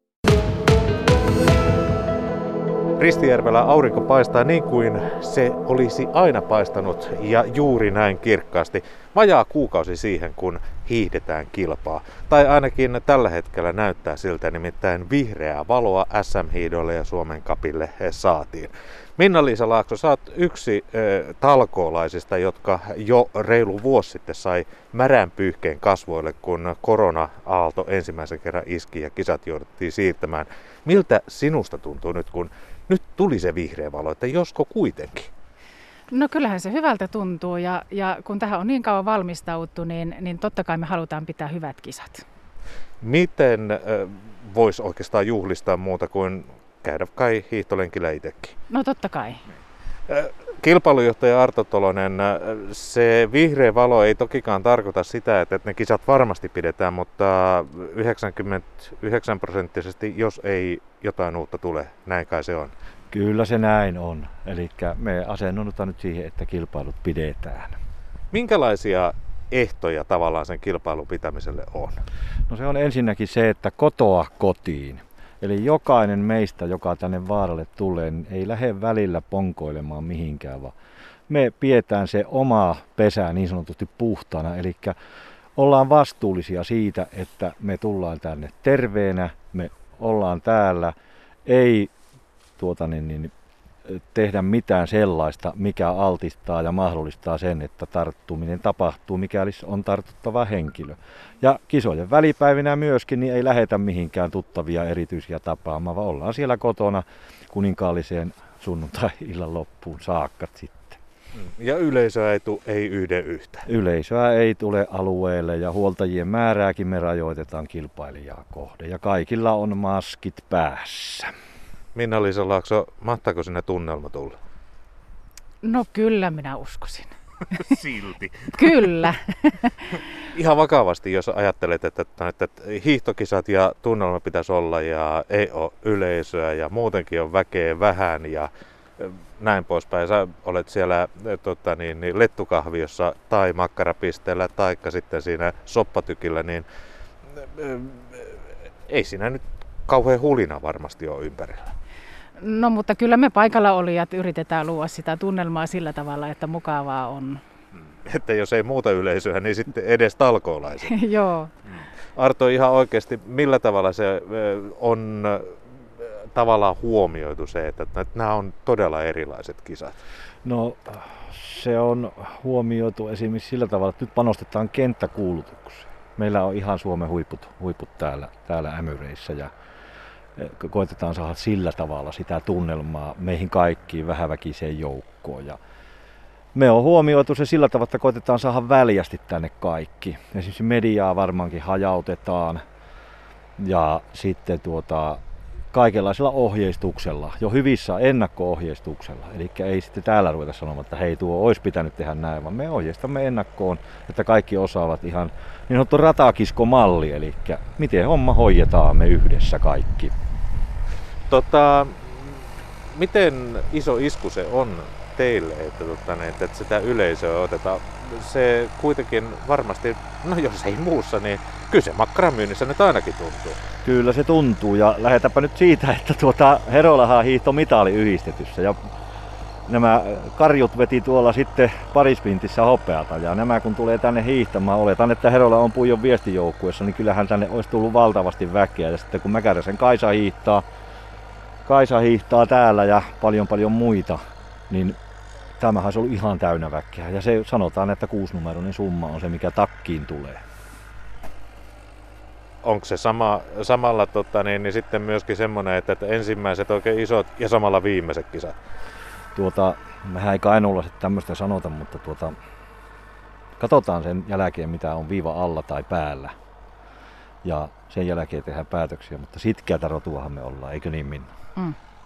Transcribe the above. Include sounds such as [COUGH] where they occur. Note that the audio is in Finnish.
Ristijärvellä aurinko paistaa niin kuin se olisi aina paistanut ja juuri näin kirkkaasti. Vajaa kuukausi siihen, kun hiihdetään kilpaa. Tai ainakin tällä hetkellä näyttää siltä, nimittäin vihreää valoa SM-hiidolle ja Suomen kapille saatiin. Minna-Liisa Laakso, sä oot yksi äh, talkoolaisista, jotka jo reilu vuosi sitten sai märän pyyhkeen kasvoille, kun korona-aalto ensimmäisen kerran iski ja kisat jouduttiin siirtämään. Miltä sinusta tuntuu nyt, kun nyt tuli se vihreä valo, että josko kuitenkin? No kyllähän se hyvältä tuntuu ja, ja kun tähän on niin kauan valmistauttu, niin, niin totta kai me halutaan pitää hyvät kisat. Miten äh, voisi oikeastaan juhlistaa muuta kuin käydä kai hiihtolenkillä itsekin? No totta kai. Kilpailujohtaja Arto Tolonen, se vihreä valo ei tokikaan tarkoita sitä, että ne kisat varmasti pidetään, mutta 99 prosenttisesti, jos ei jotain uutta tule, näin kai se on. Kyllä se näin on. Eli me asennutaan nyt siihen, että kilpailut pidetään. Minkälaisia ehtoja tavallaan sen kilpailun pitämiselle on? No se on ensinnäkin se, että kotoa kotiin. Eli jokainen meistä, joka tänne vaaralle tulee, niin ei lähde välillä ponkoilemaan mihinkään, vaan me pidetään se oma pesä niin sanotusti puhtaana. Eli ollaan vastuullisia siitä, että me tullaan tänne terveenä, me ollaan täällä, ei tuota, niin, niin, tehdä mitään sellaista, mikä altistaa ja mahdollistaa sen, että tarttuminen tapahtuu, mikäli on tartuttava henkilö. Ja kisojen välipäivinä myöskin niin ei lähetä mihinkään tuttavia erityisiä tapaamaan, vaan ollaan siellä kotona kuninkaalliseen sunnuntai-illan loppuun saakka sitten. Ja yleisöä ei, tule, ei yhden yhtä. Yleisöä ei tule alueelle ja huoltajien määrääkin me rajoitetaan kilpailijaa kohde. Ja kaikilla on maskit päässä. Minna-Liisa Laakso, mahtaako sinne tunnelma tulla? No kyllä minä uskoisin. [LAUGHS] Silti. kyllä. [LAUGHS] Ihan vakavasti, jos ajattelet, että, että, että hiihtokisat ja tunnelma pitäisi olla ja ei ole yleisöä ja muutenkin on väkeä vähän ja näin poispäin. Sä olet siellä tota, niin, niin, lettukahviossa tai makkarapisteellä tai sitten siinä soppatykillä, niin ei siinä nyt kauhean hulina varmasti ole ympärillä. No mutta kyllä me paikalla olijat yritetään luoda sitä tunnelmaa sillä tavalla, että mukavaa on. Että jos ei muuta yleisöä, niin sitten edes talkoolaiset. [LAUGHS] Joo. Arto, ihan oikeasti, millä tavalla se on tavallaan huomioitu se, että nämä on todella erilaiset kisat? No se on huomioitu esimerkiksi sillä tavalla, että nyt panostetaan kenttäkuulutukseen. Meillä on ihan Suomen huiput, huiput täällä, täällä Ämyreissä ja koitetaan saada sillä tavalla sitä tunnelmaa meihin kaikkiin vähäväkiseen joukkoon. Ja me on huomioitu se sillä tavalla, että koitetaan saada väljästi tänne kaikki. Esimerkiksi mediaa varmaankin hajautetaan ja sitten tuota, kaikenlaisella ohjeistuksella, jo hyvissä ennakko-ohjeistuksella. Eli ei sitten täällä ruveta sanomaan, että hei tuo olisi pitänyt tehdä näin, vaan me ohjeistamme ennakkoon, että kaikki osaavat ihan niin sanottu ratakiskomalli, eli miten homma hoidetaan me yhdessä kaikki. Tota, miten iso isku se on teille, että, tota, että sitä yleisöä otetaan? Se kuitenkin varmasti, no jos ei muussa, niin kyllä se makkaramyynnissä nyt ainakin tuntuu. Kyllä se tuntuu ja lähetäpä nyt siitä, että tuota Herolahan hiihto mitali yhdistetyssä ja nämä karjut veti tuolla sitten parispintissä hopeata ja nämä kun tulee tänne hiihtämään, oletan, että Herola on Puijon viestijoukkuessa, niin kyllähän tänne olisi tullut valtavasti väkeä ja sitten kun Mäkäräsen Kaisa hiihtaa, Kaisa hiihtaa täällä ja paljon paljon muita, niin tämähän olisi ollut ihan täynnä väkeä. Ja se sanotaan, että kuusinumeroinen summa on se, mikä takkiin tulee. Onko se sama, samalla tota, niin, niin sitten myöskin semmoinen, että, että ensimmäiset oikein isot ja samalla viimeiset kisat? Tuota, mehän ei kainulla sitten tämmöistä sanota, mutta tuota, katsotaan sen jälkeen, mitä on viiva alla tai päällä. Ja sen jälkeen tehdään päätöksiä, mutta sitkeätä rotuahan me ollaan, eikö niin Minna? Mm.